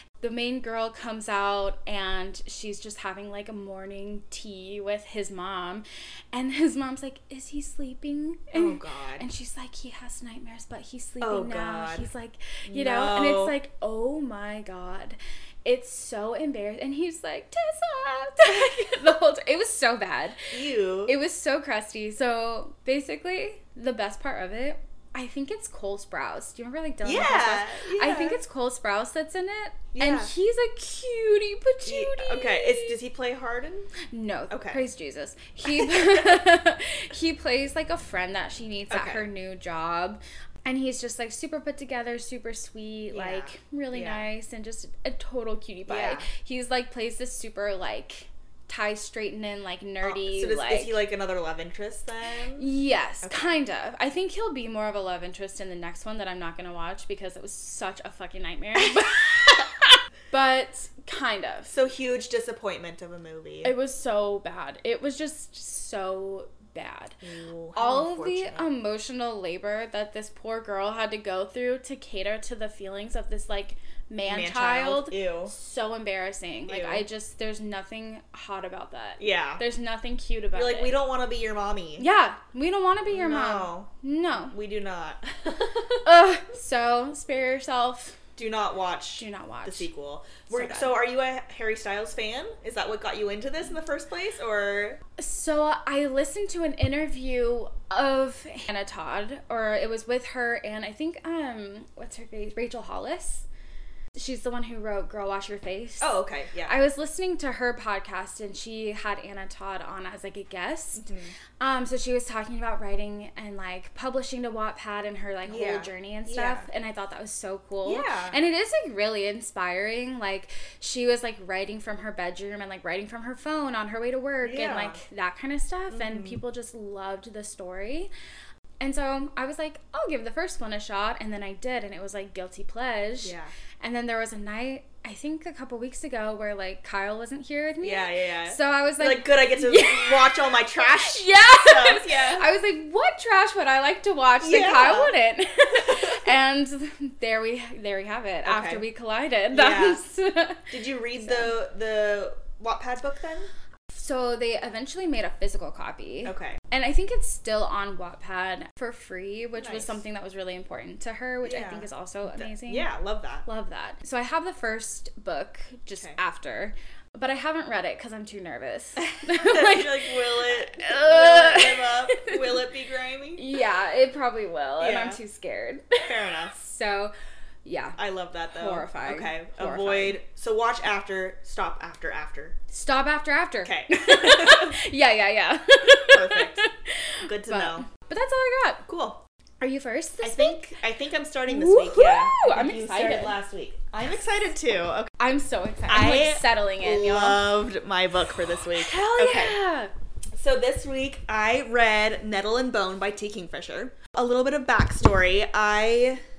The main girl comes out and she's just having like a morning tea with his mom and his mom's like, "Is he sleeping?" Oh, and, Oh, God. And she's like, "He has nightmares, but he's oh, sleeping Oh, now." God. He's like, you know, and it's like, "Oh my god." It's so embarrassing. And he's like, Tessa! the whole time. It was so bad. You. It was so crusty. So basically, the best part of it, I think it's Cole Sprouse. Do you remember like Dylan? Yeah, Sprouse? I think it's Cole Sprouse that's in it, Yeah. and he's a cutie patootie. okay. Is, does he play Hardin? No. Okay. Praise Jesus. He he plays like a friend that she meets at her new job. And he's just like super put together, super sweet, Yeah. like really Yeah. nice, and just a total cutie pie. Yeah. He's like plays this super like tie straightening, like oh, nerdy. Oh, so does, like, is he like another love interest then? Yes, Okay. kind of. I think he'll be more of a love interest in the next one that I'm not gonna watch because it was such a fucking nightmare. but kind of. So huge disappointment of a movie. It was so bad. It was just so bad. Ooh, All of the emotional labor that this poor girl had to go through to cater to the feelings of this like man, Man-child. Ew. So embarrassing. Like Ew. I just there's nothing hot about that. Yeah. There's nothing cute about it. You're like, it. we don't want to be your mommy. Yeah, we don't want to be your no, mom. No. we do not. Ugh. So spare yourself. do not watch Do not watch. the sequel. So so, are you a Harry Styles fan? Is that what got you into this in the first place, or So I listened to an interview of Anna Todd, or it was with her and I think um what's her face Rachel Hollis. She's the one who wrote "Girl Wash Your Face." oh, okay, yeah, I was listening to her podcast and she had Anna Todd on as like a guest. Mm-hmm. Um, so she was talking about writing and like publishing to Wattpad and her like Yeah. whole journey and stuff. Yeah. And I thought that was so cool. Yeah. And it is like really inspiring. Like she was like writing from her bedroom and like writing from her phone on her way to work Yeah. and like that kind of stuff. And people just loved the story. And so I was like, I'll give the first one a shot. And then I did. And it was like guilty pleasure. Yeah. And then there was a night, I think a couple weeks ago, where like Kyle wasn't here with me. yeah, yeah, yeah. So I was like, like, good, I get to Yeah. watch all my trash. yeah. yeah. I was like, what trash would I like to watch that Yeah. Kyle wouldn't? and there we there we have it. After we collided. Yeah. That's Did you read the the Wattpad book then? So they eventually made a physical copy. Okay. And I think it's still on Wattpad for free, which was something that was really important to her, which I think is also amazing. Yeah, love that. Love that. So I have the first book just Okay. after, but I haven't read it because I'm too nervous. You're like, will it, will it live up? Will it be grimy? yeah, it probably will, and I'm too scared. Fair enough. so, yeah. I love that though. Horrifying. Okay. Horrifying. Avoid. So watch after. Stop after. After. Stop after after. Okay. yeah, yeah, yeah. Perfect. Good to But, know. but that's all I got. Cool. Are you first I this think week? I think I'm starting this week. Yeah. I'm think you started excited. last week. I'm excited too. Okay. I'm so excited. I'm like settling in, y'all. Loved my book for this week. Hell yeah. So this week I read Nettle and Bone by T. Kingfisher. A little bit of backstory. I